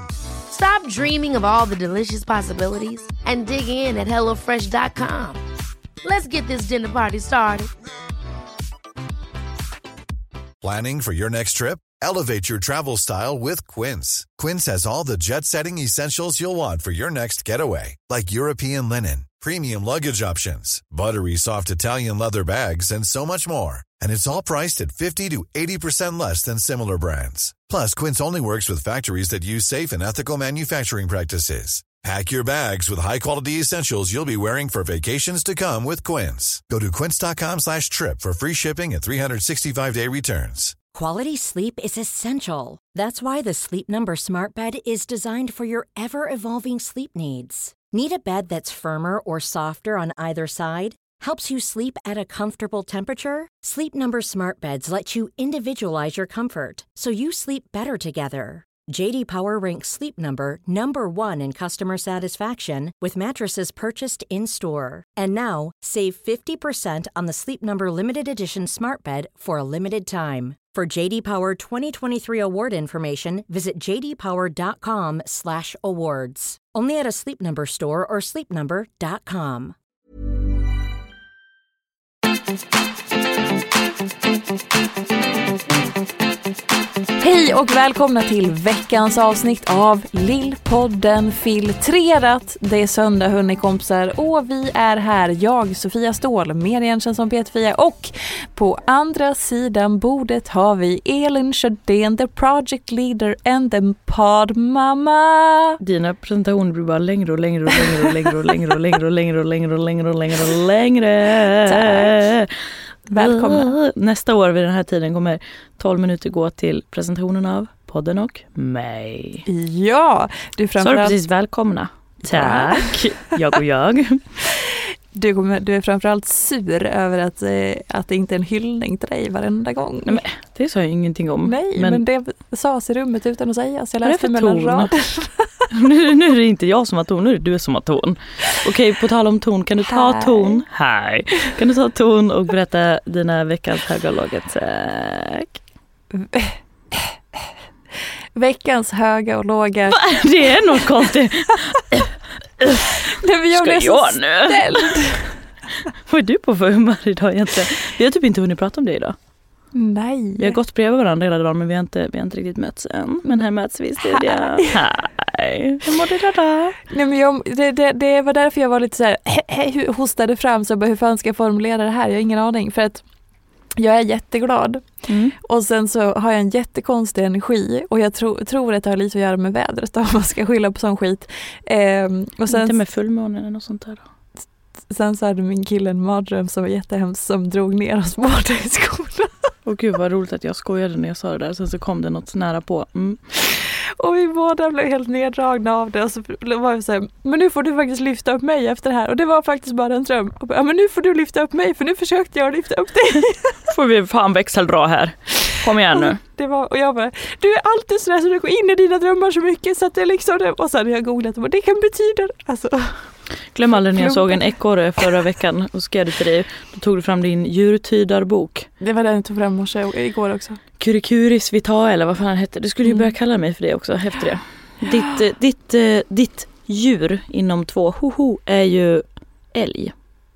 Stop dreaming of all the delicious possibilities and dig in at HelloFresh.com. Let's get this dinner party started. Planning for your next trip? Elevate your travel style with Quince. Quince has all the jet setting essentials you'll want for your next getaway, like European linen, premium luggage options, buttery soft Italian leather bags, and so much more. And it's all priced at 50 to 80% less than similar brands. Plus, Quince only works with factories that use safe and ethical manufacturing practices. Pack your bags with high-quality essentials you'll be wearing for vacations to come with Quince. Go to quince.com slash trip for free shipping and 365-day returns. Quality sleep is essential. That's why the Sleep Number Smart Bed is designed for your ever-evolving sleep needs. Need a bed that's firmer or softer on either side? Helps you sleep at a comfortable temperature? Sleep Number Smart Beds let you individualize your comfort so you sleep better together. JD Power ranks Sleep Number number 1 in customer satisfaction with mattresses purchased in-store. And now, save 50% on the Sleep Number limited edition Smart Bed for a limited time. For JD Power 2023 award information, visit jdpower.com/awards. Only at a Sleep Number store or sleepnumber.com. Hej och välkomna till veckans avsnitt av Lillpodden Filtrerat. Det är söndag hörni kompisar och vi är här, jag Sofia Ståhl, mer igenkänd som Peter-Fia och på andra sidan bordet har vi Elin Sjödén, the project leader and the pod mama. Dina presentationer blir bara längre och längre och längre och längre och längre och längre och längre och längre och längre och längre och längre. Tack. Välkomna. Nästa år vid den här tiden kommer 12 minuter gå till presentationen av podden och mig. Ja, du Så är framförallt... precis välkomna. Tack. Jag och jag. Du, kommer, du är framförallt sur över att, eh, att det inte är en hyllning till dig varenda gång. Nej, men det sa jag ingenting om. Nej, men, det sades i rummet utan att sägas. Jag läste mellan raderna. nu, nu är det inte jag som har ton, nu är det du som har ton. Okej, på tal om ton, kan du ta Hej. ton? Hej. Kan du ta ton och berätta dina veckans höga och låga? Tack. Veckans höga och låga. Det är något konstigt. Nej, jag Ska så jag nu? Vad är du på för humör idag egentligen? Vi har typ inte hunnit prata om det idag. Nej. Vi har gått bredvid varandra hela dagen men vi har inte, vi har inte riktigt mötts än. Men här möts vi i studion. Hej! Hur mår du idag? Nej, men jag, det, det, det var därför jag var lite så här, hostade fram så jag bara, hur fan ska jag formulera det här? Jag har ingen aning. För att jag är jätteglad Mm. och sen så har jag en jättekonstig energi och jag tro, tror att det har lite att göra med vädret om man ska skylla på sån skit. Ehm, och sen, Inte med fullmånen eller något sånt där då? sen så hade min kille en mardröm som var jättehemsk som drog ner oss båda i skolan. Och gud vad roligt att jag skojade när jag sa det där. Sen så kom det något nära på. Mm. Och vi båda blev helt neddragna av det och så var jag så här, men nu får du faktiskt lyfta upp mig efter det här och det var faktiskt bara en dröm. Och bara, ja men nu får du lyfta upp mig för nu försökte jag lyfta upp dig. Får vi fan växeldra här. Kom igen nu. Det var, och jag bara, du är alltid sådär så du går in i dina drömmar så mycket så att det liksom det. Och så hade jag googlat och bara, det kan betyda, alltså. Glöm aldrig när jag såg en ekorre förra veckan och skrev det till dig. Då tog du fram din djurtydarbok. Det var den jag tog fram morse igår också. Curikuris vitae eller vad fan han hette. Du skulle ju Mm. börja kalla mig för det också efter det. Ditt, eh, ditt, eh, ditt djur inom två hoho är ju älg.